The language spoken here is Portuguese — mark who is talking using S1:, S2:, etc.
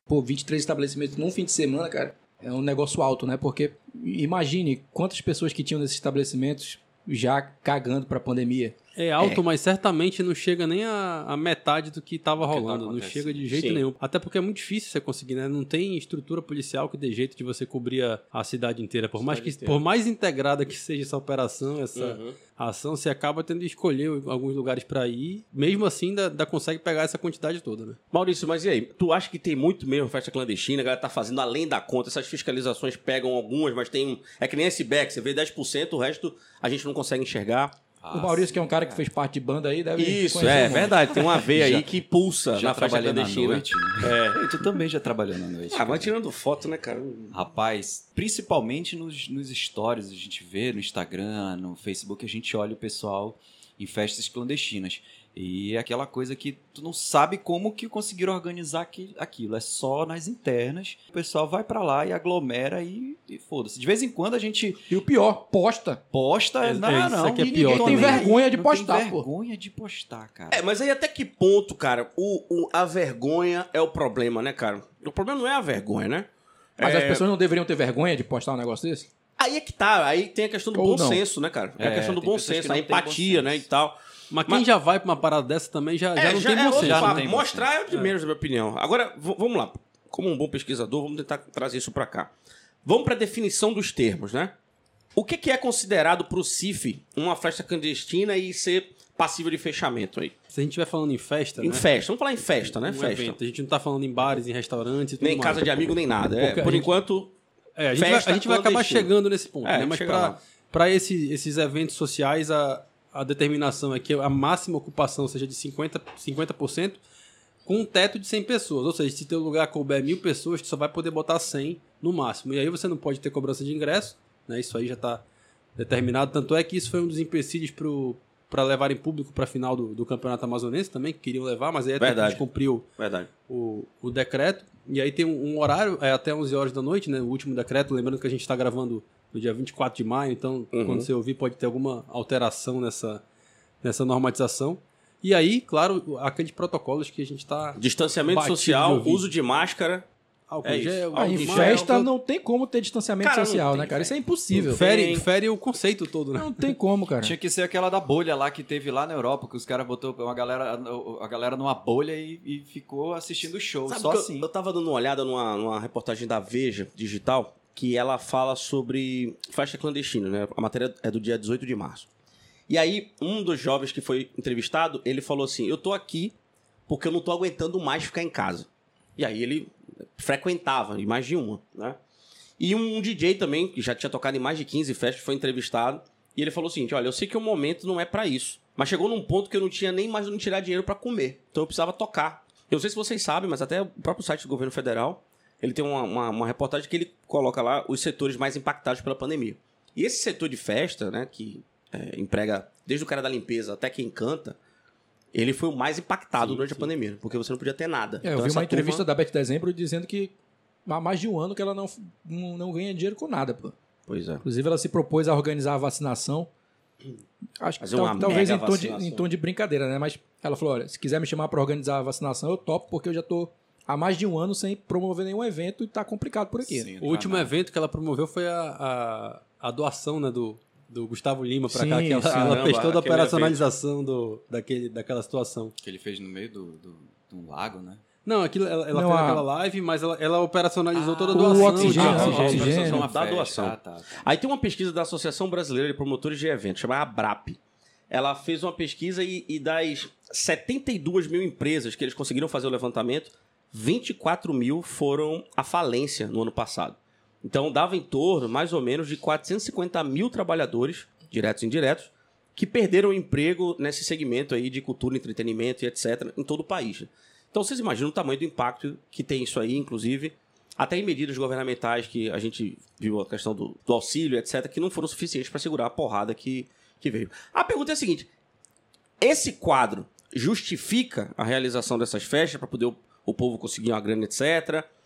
S1: Pô, 23 estabelecimentos num fim de semana, cara, é um negócio alto, né? Porque imagine quantas pessoas que tinham nesses estabelecimentos já cagando pra pandemia.
S2: É alto, mas certamente não chega nem a, a metade do que
S3: Do
S2: estava
S3: que tá
S2: rolando. não
S3: acontecendo.
S2: chega de jeito
S4: Sim.
S2: nenhum. Até porque é muito difícil você conseguir, né? Não tem estrutura policial que dê jeito de você cobrir a, a cidade inteira. Por mais, que, por mais integrada que seja essa operação, essa ação, você acaba tendo que escolher alguns lugares para ir. Mesmo assim, ainda, ainda consegue pegar essa quantidade toda, né?
S4: Maurício, mas e aí? Tu acha que tem muito mesmo festa clandestina? A galera tá fazendo além da conta. Essas fiscalizações pegam algumas, mas tem. um- É que nem esse back, você vê 10%, o resto a gente não consegue enxergar.
S3: Ah,
S1: o Maurício, que é um cara que fez parte de banda aí, deve
S4: Isso,
S1: conhecer um
S4: é
S1: monte.
S4: verdade. Tem uma veia aí
S3: Já-
S4: que pulsa
S3: já
S4: Tá na festa
S3: trabalhei na
S4: clandestina.
S3: noite. É. Eu também já trabalhei na noite.
S4: Ah, vai tirando foto, né, cara?
S3: Rapaz, principalmente nos, nos stories, a gente vê no Instagram, no Facebook, a gente olha o pessoal em festas clandestinas. E é aquela coisa que tu não sabe como que conseguiram organizar aqui- aquilo. É só nas internas. O pessoal vai pra lá e aglomera e, e foda-se. De vez em quando a gente
S1: E o pior, posta.
S3: posta.
S2: É,
S3: não,
S2: é, isso
S3: não,
S2: aqui é
S3: e
S2: pior
S3: ninguém
S2: também.
S3: nem aí.
S1: Vergonha de
S3: Não
S1: postar,
S3: tem
S1: pô.
S3: vergonha de postar, cara.
S4: É, mas aí até que ponto, cara, o, o- a vergonha é o problema, né, cara? O problema não é a vergonha, né?
S1: Mas as pessoas não deveriam ter vergonha de postar um negócio desse?
S4: Aí é que tá, aí tem a questão do
S1: Ou
S4: bom
S1: não.
S4: senso, né, cara? É, a
S3: É,
S4: questão do
S3: tem
S4: bom
S3: pessoas que
S4: senso, a
S3: não têm bom
S4: empatia, né, e
S3: senso.
S4: tal.
S2: Mas quem já vai pra uma parada dessa também É, já, já não tem bom
S4: É, outro
S2: senso.
S3: já não
S4: papo.
S3: tem bom
S4: Mostrar é o de menos, na minha opinião. Agora, v- vamos lá. Como um bom pesquisador, vamos tentar trazer isso pra cá. Vamos pra definição dos termos, né? O que, que é considerado pro CIF uma festa clandestina e ser passível de fechamento aí.
S2: Se a gente estiver falando em festa,
S4: Em
S2: né?
S4: festa, vamos falar em festa, né?
S2: Um
S4: festa.
S2: evento. A gente não tá falando em bares, em restaurantes e tudo
S4: Nem
S2: mais.
S4: casa de amigo, nem nada. É,
S2: Porque a
S4: por
S2: gente-
S4: enquanto,
S2: É, a gente,
S4: Festa
S2: vai, a gente vai acabar
S4: clandestina.
S2: chegando nesse ponto,
S4: É,
S2: né? Mas
S4: chega
S2: pra
S4: lá.
S2: pra esse- esses eventos sociais, a, a determinação é que a máxima ocupação seja de 50%, 50% com um teto de 100 pessoas. Ou seja, se teu lugar couber mil pessoas, tu só vai poder botar 100 no máximo. E aí você não pode ter cobrança de ingresso, né? Isso aí já tá determinado. Tanto é que isso foi um dos empecilhos pro para levarem público para a final do, do campeonato amazonense também que queriam levar mas aí até que a
S4: Verdade.
S2: gente cumpriu
S4: verdade.
S2: o, o decreto. E aí tem um, um horário, é até 11 horas da noite, né? O último decreto. Lembrando que a gente está gravando no dia 24 de maio, então
S4: Uhum.
S2: quando você ouvir pode ter alguma alteração nessa, nessa normatização. E aí, claro, aqueles protocolos que a gente tá está.
S4: Distanciamento
S2: Batido de
S4: social,
S2: ouvir.
S4: uso de máscara.
S2: álcool
S4: É isso.
S2: gel,
S4: Ah,
S2: álcool
S4: em
S1: Em
S2: em gel,
S1: festa
S2: álcool-
S1: não tem como ter distanciamento
S4: Cara, não
S1: social,
S4: tem,
S1: né, cara? Isso é impossível.
S4: Fe-
S2: Fere,
S4: Tem.
S2: fere o conceito todo, né?
S1: Não tem como, cara.
S3: Tinha que ser aquela da bolha lá que teve lá na Europa, que os caras botou uma galera, a galera numa bolha e, e ficou assistindo o show,
S4: Sabe
S3: só
S4: que eu-
S3: assim.
S4: Eu, tava dando uma olhada numa, numa reportagem da Veja Digital, que ela fala sobre festa clandestina, né? A matéria é do dia 18 de março. E aí, um dos jovens que foi entrevistado, ele falou assim: Eu tô aqui porque eu não tô aguentando mais ficar em casa. E aí ele frequentava, e mais de uma, né? E um DJ também, que já tinha tocado em mais de 15 festas, foi entrevistado. E ele falou o seguinte: olha, eu sei que o momento não é pra isso. Mas chegou num ponto que eu não tinha nem mais onde tirar dinheiro pra comer. Então eu precisava tocar. Eu não sei se vocês sabem, mas até o próprio site do governo federal, ele tem uma, uma, uma reportagem que ele coloca lá os setores mais impactados pela pandemia. E esse setor de festa, né, que é, emprega desde o cara da limpeza até quem canta, ele foi o mais impactado durante a pandemia, né, porque você não podia ter nada.
S1: É, eu
S4: Então
S1: vi
S4: essa
S1: uma entrevista
S4: turma-
S1: da Beth Dezembro dizendo que há mais de um ano que ela não, não, não ganha dinheiro com nada, pô.
S4: Pois é.
S1: Inclusive, ela se propôs a organizar a vacinação. Acho que
S4: Fazer uma
S1: tal- talvez em
S4: mega
S1: tom, de,
S4: vacinação.
S1: em tom de brincadeira, né? Mas ela falou: olha, se quiser me chamar para organizar a vacinação, eu topo, porque eu já tô há mais de um ano sem promover nenhum evento e tá complicado por aqui.
S3: Sem
S2: O último
S3: entrar
S2: evento que ela promoveu foi a, a, a doação, né? Do, do Gustavo Lima pra
S1: Sim,
S2: cá, que ela,
S1: sim.
S2: ela fez
S4: Caramba,
S2: toda a
S4: aquele
S2: operacionalização do, daquele, daquela situação.
S3: na- Que ele fez no meio do, do- de um lago, né?
S2: Não, aquilo, ela, ela
S1: Não,
S2: fez
S1: a-
S2: aquela live, mas ela, ela operacionalizou
S3: Ah,
S2: toda a
S1: o
S2: doação.
S1: oxigênio,
S2: de-
S1: né?
S2: de-
S1: oxigênio.
S3: operação de uma
S4: Da
S3: festa.
S4: doação.
S3: Ah, tá, tá.
S4: Aí tem uma pesquisa da Associação Brasileira de Promotores de Eventos, chamada ABRAP. Ela fez uma pesquisa e, e das 72 mil empresas que eles conseguiram fazer o levantamento, 24 mil foram à falência no ano passado. Então dava em torno, mais ou menos, de 450 mil trabalhadores, diretos e indiretos, que perderam o emprego nesse segmento aí de cultura, entretenimento e etc., em todo o país. Então vocês imaginam o tamanho do impacto que tem isso aí, inclusive, até em medidas governamentais que a gente viu a questão do, do auxílio, etc., que não foram suficientes para segurar a porrada que, que veio. A pergunta é a seguinte: esse quadro justifica a realização dessas festas para poder o, o povo conseguir uma grana, etc.,